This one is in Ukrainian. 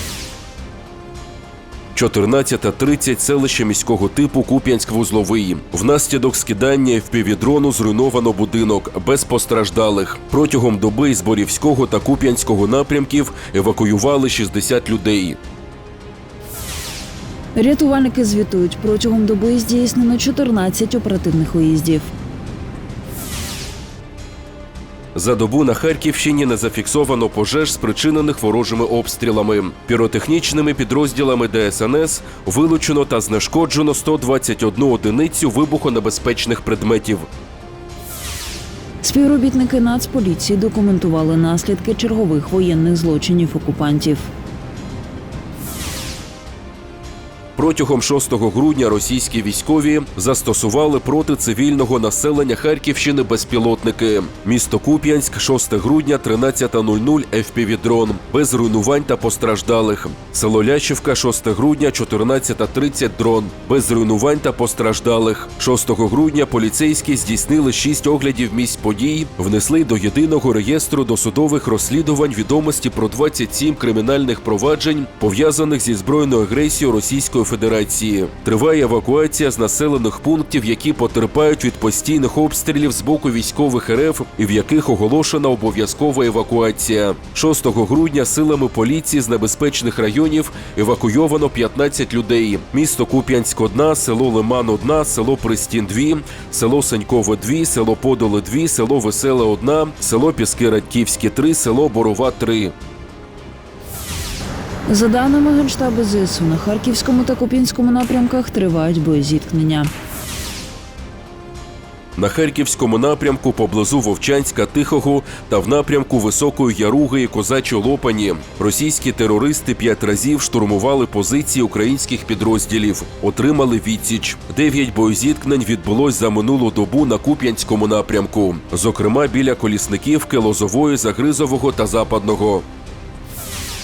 14.30 селище міського типу Куп'янськ-Вузловий. Внаслідок скидання впівдрону зруйновано будинок без постраждалих. Протягом доби з Борівського та Куп'янського напрямків евакуювали 60 людей. Рятувальники звітують, протягом доби здійснено 14 оперативних виїздів. За добу на Харківщині не зафіксовано пожеж, спричинених ворожими обстрілами. Піротехнічними підрозділами ДСНС вилучено та знешкоджено 121 одиницю вибухонебезпечних предметів. Співробітники Нацполіції документували наслідки чергових воєнних злочинів окупантів. Протягом 6 грудня російські військові застосували проти цивільного населення Харківщини безпілотники. Місто Куп'янськ, 6 грудня, 13.00 FPV-дрон, без руйнувань та постраждалих. Село Лящівка, 6 грудня, 14.30 дрон, без руйнувань та постраждалих. 6 грудня поліцейські здійснили 6 оглядів місць подій, внесли до єдиного реєстру досудових розслідувань відомості про 27 кримінальних проваджень, пов'язаних зі збройною агресією Російської Федерації. Триває евакуація з населених пунктів, які потерпають від постійних обстрілів з боку військових РФ і в яких оголошена обов'язкова евакуація. 6 грудня силами поліції з небезпечних районів евакуйовано 15 людей. Місто Куп'янськ 1, село Лиман 1, село Пристін 2, село Санькове 2, село Подоле 2, село Веселе 1, село Піски Радьківські 3, село Борова 3. За даними Генштабу ЗСУ, на Харківському та Куп'янському напрямках тривають боєзіткнення. На Харківському напрямку поблизу Вовчанська Тихого та в напрямку Високої Яруги і Козачі Лопані російські терористи п'ять разів штурмували позиції українських підрозділів, отримали відсіч. Дев'ять боєзіткнень відбулось за минулу добу на Куп'янському напрямку, зокрема біля Колісниківки, Лозової, Загризового та Западного.